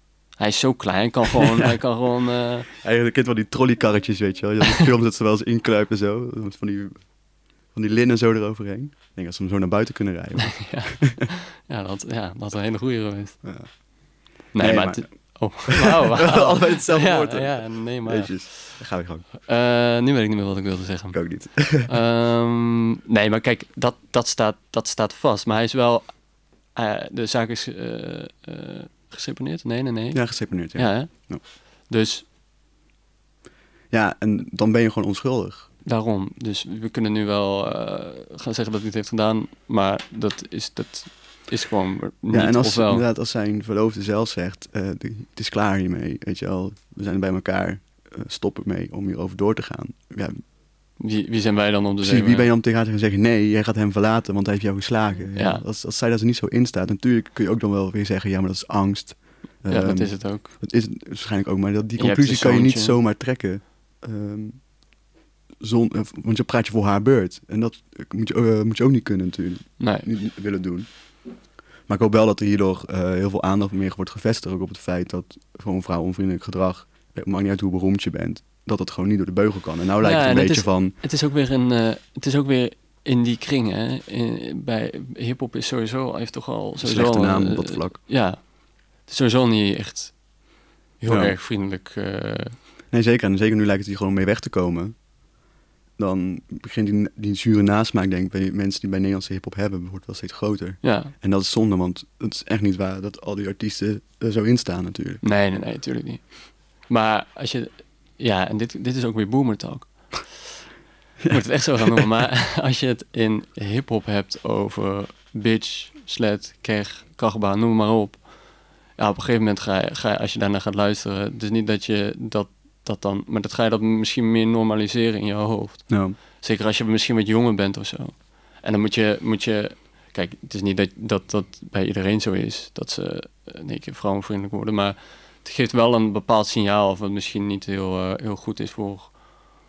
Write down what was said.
Hij is zo klein, hij kan gewoon... hij kan gewoon eh, Eigenlijk kent wel die trolleykarretjes, weet je wel. Je had die films dat ze wel eens inkruipen zo. met Van die, van die linnen zo eroverheen. Ik denk dat ze hem zo naar buiten kunnen rijden. ja, dat, ja, dat is een hele goede geweest. Ja. Nee, Nee, maar... maar- het- oh, wauw. wauw. Allebei hetzelfde ja, woord, hè? Ja, nee, maar... Jeetjes. Daar gaan we gewoon. Eh, nu weet ik niet meer wat ik wilde zeggen. Ik ook niet. Ehm, nee, maar kijk, dat, dat, staat, dat staat vast. Maar hij is wel... eh, de zaak is eh, eh, geseponeerd? Nee, nee, nee. Ja, geseponeerd, ja. Ja, ja. hè? Ja. Dus en dan ben je gewoon onschuldig. Daarom. Dus we kunnen nu wel eh, gaan zeggen dat hij het heeft gedaan, maar dat is, dat is gewoon niet ja, en als, of wel. inderdaad, als zijn verloofde zelf zegt, eh, de- het is klaar hiermee, weet je wel. We zijn bij elkaar, eh, stop ermee om hierover door te gaan. Ja, Wie, wie zijn wij dan om te Precies, zeggen? wie ben je om tegen haar te gaan zeggen... nee, jij gaat hem verlaten, want hij heeft jou geslagen. Ja. Ja. Als, als zij daar niet zo in staat... natuurlijk kun je ook dan wel weer zeggen... ja, maar dat is angst. eh, Ja, Ehm, dat is het ook. dat is het waarschijnlijk ook, maar dat, die Je hebt een conclusie kan je niet zoontje. zomaar trekken. Ehm, zon, eh, want je praat je voor haar beurt. En dat moet je, eh, moet je ook niet kunnen natuurlijk, Nee. niet willen doen. Maar ik hoop wel dat er hierdoor eh, heel veel aandacht meer wordt gevestigd... ook op het feit dat voor een vrouw onvriendelijk gedrag... het maakt niet uit hoe beroemd je bent... dat het gewoon niet door de beugel kan. En nou lijkt Ja, het en een dat beetje is- van... Het is ook weer een, eh, het is ook weer in die kring, hè. In, bij hip-hop is sowieso, heeft toch al sowieso slechte al, naam eh, op dat vlak. Ja. Het is sowieso niet echt heel Ja. erg vriendelijk. eh, Nee, zeker. En zeker nu lijkt het hier gewoon om mee weg te komen. Dan begint die, die zure nasmaak, denk ik, bij die mensen die bij Nederlandse hip-hop hebben, wordt wel steeds groter. ja. En dat is zonde, want het is echt niet waar dat al die artiesten er zo in staan, natuurlijk. Nee, nee, nee, natuurlijk niet. Maar als je... Ja, en dit, dit is ook weer boomer talk. Ik moet het echt zo gaan noemen. Maar als je het in hiphop hebt over bitch, slet, keg, kachba, noem maar op. Ja, op een gegeven moment ga je, ga je als je daarna gaat luisteren. Het is niet dat je dat, dat dan... Maar dat ga je dat misschien meer normaliseren in je hoofd. Nou, Zeker als je misschien wat jonger bent of zo. En dan moet je, moet je kijk, het is niet dat, dat dat bij iedereen zo is, dat ze eh, in één keer vrouwenvriendelijk worden, maar het geeft wel een bepaald signaal of wat misschien niet heel, eh, heel goed is voor,